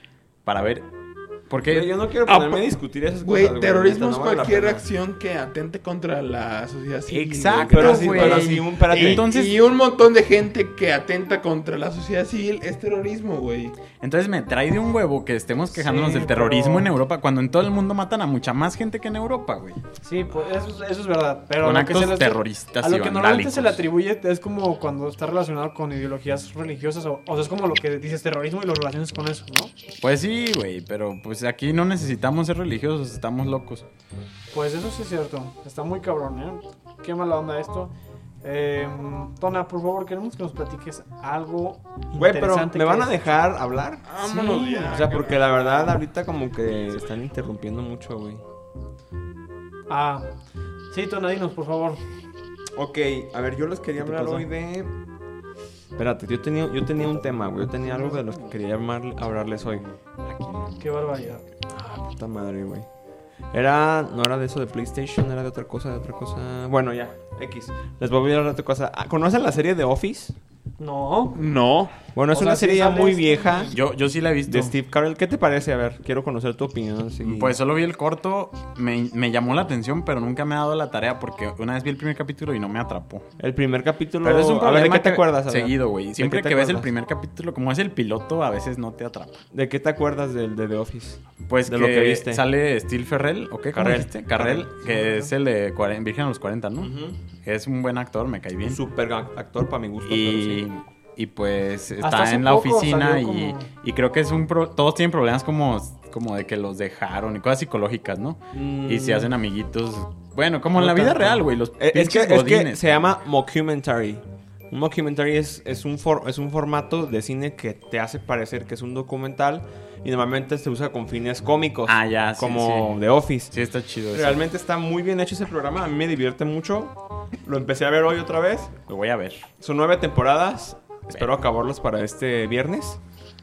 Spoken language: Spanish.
para ver. Porque Güey, Yo no quiero Ah, ponerme a pa- discutir esas cosas. Güey, terrorismo neta, no vale es la cualquier pena. acción que atente contra la sociedad civil. Exacto, güey. Pero así, güey. pero así, un Y- espérate. Entonces- y un montón de gente que atenta contra la sociedad civil es terrorismo, güey. entonces me trae de un huevo que estemos quejándonos Sí, del terrorismo pero- en Europa cuando en todo el mundo matan a mucha más gente que en Europa, güey. Sí, pues eso, es- eso es verdad. Pero Con lo que actos se le- terroristas A lo y que normalmente vandálicos. se le atribuye es como cuando está relacionado con ideologías religiosas. O, o sea, es como lo que dices terrorismo y lo relacionas con eso, ¿no? Pues sí, güey, pero pues aquí no necesitamos ser religiosos, estamos locos. Pues eso sí es cierto. Está muy cabrón, ¿eh? Qué mala onda esto. Eh, Tona, por favor, queremos que nos platiques algo Güey, pero interesante. ¿me que van a es- dejar hablar? Vámonos Sí, ya. O sea, porque la verdad ahorita como que están interrumpiendo mucho, güey. Ah, sí, Tona, dinos, por favor. Ok, a ver, yo les quería ¿Qué te hablar pasa? hoy de... Espérate, yo tenía, yo tenía un tema, güey. Yo tenía algo de los que quería hablar- hablarles hoy. Qué barbaridad. Puta madre, güey. Era, no era de eso de PlayStation, era de otra cosa, de otra cosa. Bueno, ya, X. Les voy a hablar de otra cosa. Ah, ¿Conocen la serie de Office? No. No. Bueno, es O sea, una sí serie ya sale muy este- vieja Yo, yo sí la he visto. de Steve Carell. ¿Qué te parece? A ver, quiero conocer tu opinión. sí. Pues solo vi el corto, me, me llamó la atención, pero nunca me ha dado la tarea porque una vez vi el primer capítulo y no me atrapó. El primer capítulo. Pero es un a problema ver, ¿de qué te que- acuerdas? A ver, Seguido, güey. ¿de Siempre qué te que ves el acuerdas? primer capítulo, como es el piloto, a veces no te atrapa. ¿De qué te acuerdas del de The Office? Pues De que lo que viste. sale Steel Ferrell, ¿o qué? ¿Cómo Carrell. dijiste? Carrell, Carrell. que es el de 40 Virgen a los 40, ¿no? Es un buen actor, me cae bien. Un super actor para mi gusto. pero y, sí. y pues Hasta está hace en la poco oficina y, salió como- y creo que es un pro- todos tienen problemas como, como de que los dejaron y cosas psicológicas, ¿no? Y se hacen amiguitos. Bueno, como en No la vida tanto. real, güey. Los Eh, Es que, pinches es que godines. se llama mockumentary. Un mockumentary es, es, un for- es un formato de cine que te hace parecer que es un documental y normalmente se usa con fines cómicos. Ah, ya, sí, Como sí. The Office. Sí, está chido eso. Realmente está muy bien hecho ese programa. A mí me divierte mucho. Lo empecé a ver hoy otra vez. Lo voy a ver. Son nueve temporadas. Espero acabarlos para este viernes.